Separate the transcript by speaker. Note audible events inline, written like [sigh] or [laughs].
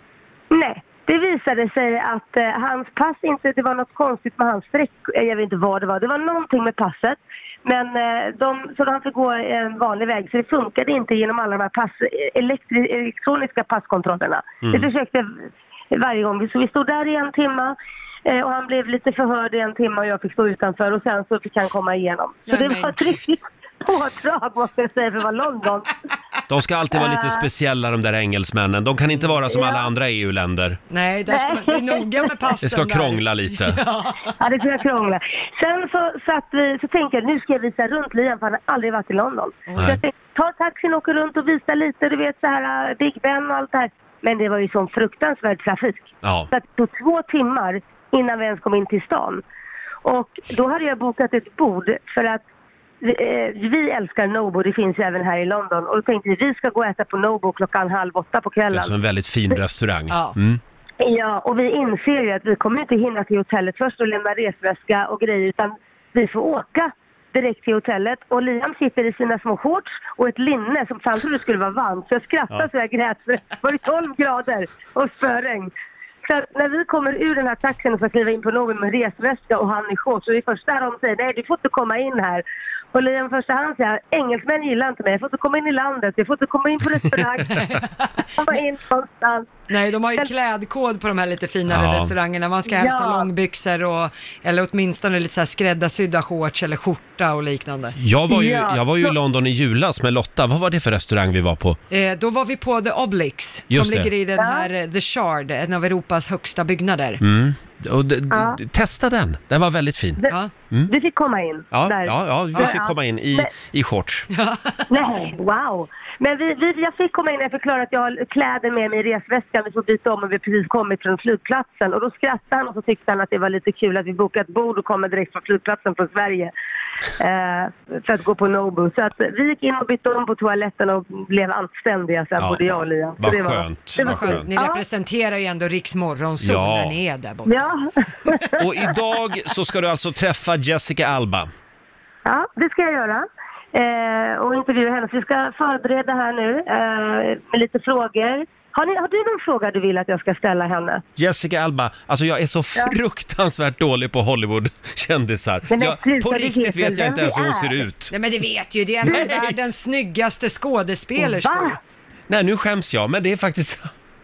Speaker 1: Nej, det visade sig att eh, hans pass inte, det var något konstigt med hans streck, eh, jag vet inte vad det var, det var någonting med passet. Men eh, de, så han fick gå en vanlig väg, så det funkade inte genom alla de här pass, eh, elektri, elektroniska passkontrollerna. Vi försökte varje gång, så vi stod där i en timma eh, och han blev lite förhörd i en timma och jag fick stå utanför och sen så fick han komma igenom. Så
Speaker 2: Nej,
Speaker 1: det
Speaker 2: men
Speaker 1: var ett riktigt [laughs] pådrag måste jag säga för att vara London.
Speaker 3: De ska alltid vara
Speaker 1: Eh.
Speaker 3: lite speciella de där engelsmännen. De kan inte vara som alla andra EU-länder.
Speaker 2: Nej, där ska man, det är noga
Speaker 3: [laughs]
Speaker 2: med passen
Speaker 3: Det ska
Speaker 2: där.
Speaker 3: krångla lite.
Speaker 1: [laughs] Ja, det tror jag krånglar. Sen så, satt vi, så tänkte jag nu ska jag visa runt Liam för han har aldrig varit i London. Så jag tänkte, ta taxin, åka runt och visa lite, du vet så här äh, Big Ben och allt det här. Men det var ju sån fruktansvärd trafik.
Speaker 3: Ja.
Speaker 1: Så att det tog två timmar innan vi ens kom in till stan. Och då hade jag bokat ett bord för att vi, eh, vi älskar Nobo, det finns ju även här i London. Och då tänkte vi, vi ska gå och äta på Nobo klockan halv åtta på
Speaker 3: Det är
Speaker 1: kvällen.
Speaker 3: alltså en väldigt fin restaurang.
Speaker 2: Ja.
Speaker 3: Mm.
Speaker 1: Ja, och vi inser ju att vi kommer inte hinna till hotellet först och lämna resväska och grejer utan vi får åka direkt till hotellet. Och Liam sitter i sina små shorts och ett linne som han trodde skulle vara varmt. Så jag skrattade
Speaker 3: Ja.
Speaker 1: så jag grät för det var ju 12 grader och spöregn. Så att när vi kommer ur den här taxin och ska kliva in på någon med resväska och han i shorts så det är första de säger nej du får inte komma in här. Och Liam första han säger engelsmän gillar inte mig, jag får inte komma in i landet, jag får inte komma in på restaurang, komma in någonstans.
Speaker 2: Nej, de har ju klädkod på de här lite finare
Speaker 3: Ja.
Speaker 2: restaurangerna. Man ska helst ha
Speaker 1: Ja.
Speaker 2: långbyxor och, eller åtminstone lite så här skräddarsydda shorts eller skjorta och liknande.
Speaker 3: Jag var, ju,
Speaker 1: Ja,
Speaker 3: jag var ju i
Speaker 1: så-
Speaker 3: London i julas med Lotta. Vad var det för restaurang vi var på?
Speaker 2: Eh, då var vi på The Obelix,
Speaker 3: Just
Speaker 2: som
Speaker 3: det.
Speaker 2: ligger i den här eh, The Shard, en av Europas högsta byggnader.
Speaker 4: Mm.
Speaker 3: Och d- d-
Speaker 1: Ja.
Speaker 3: d- Testa den, den var väldigt fin.
Speaker 2: Ja.
Speaker 1: Du fick komma in.
Speaker 3: Mm. Ja,
Speaker 1: där.
Speaker 3: ja, ja vi fick
Speaker 1: Ja.
Speaker 3: komma in i, i shorts.
Speaker 1: Nej, wow. Men vi, vi, jag fick komma in och förklara att jag har kläder med mig i resväskan. Vi får byta om och vi har precis kommit från flygplatsen. Och då skrattade han och så tyckte han att det var lite kul att vi bokat bord och kommer direkt från flygplatsen från Sverige. Eh, för att gå på Nobu. Så att vi gick in och bytte om på toaletten och blev anständiga sen,
Speaker 3: Ja.
Speaker 1: både jag och Liam. Så
Speaker 3: Vad
Speaker 1: det var-
Speaker 3: skönt,
Speaker 1: Det var
Speaker 3: vad
Speaker 1: skönt.
Speaker 3: skönt.
Speaker 2: Ni
Speaker 1: Ja.
Speaker 2: representerar ju ändå Riks Morgonzoo
Speaker 3: Ja.
Speaker 2: när ni är där borta.
Speaker 1: Ja.
Speaker 3: [laughs] Och idag så ska du alltså träffa Jessica Alba.
Speaker 1: Ja, det ska jag göra. Eh, och intervjua henne. Så vi ska förbereda här nu eh, med lite frågor. Har, ni, har du någon fråga du vill att jag ska ställa henne?
Speaker 3: Jessica Alba, alltså jag är så fruktansvärt dålig på Hollywood-kändisar.
Speaker 1: Men
Speaker 3: Jag-
Speaker 1: sluta,
Speaker 3: På
Speaker 1: du
Speaker 3: riktigt vet
Speaker 1: vet väl
Speaker 3: jag
Speaker 1: vem
Speaker 3: inte ens
Speaker 1: vi
Speaker 3: hur hon
Speaker 1: är.
Speaker 3: ser ut.
Speaker 2: Nej men det vet ju, det är en av världens snyggaste skådespelerskor.
Speaker 1: Va?
Speaker 3: Nej, nu skäms jag, men det är faktiskt...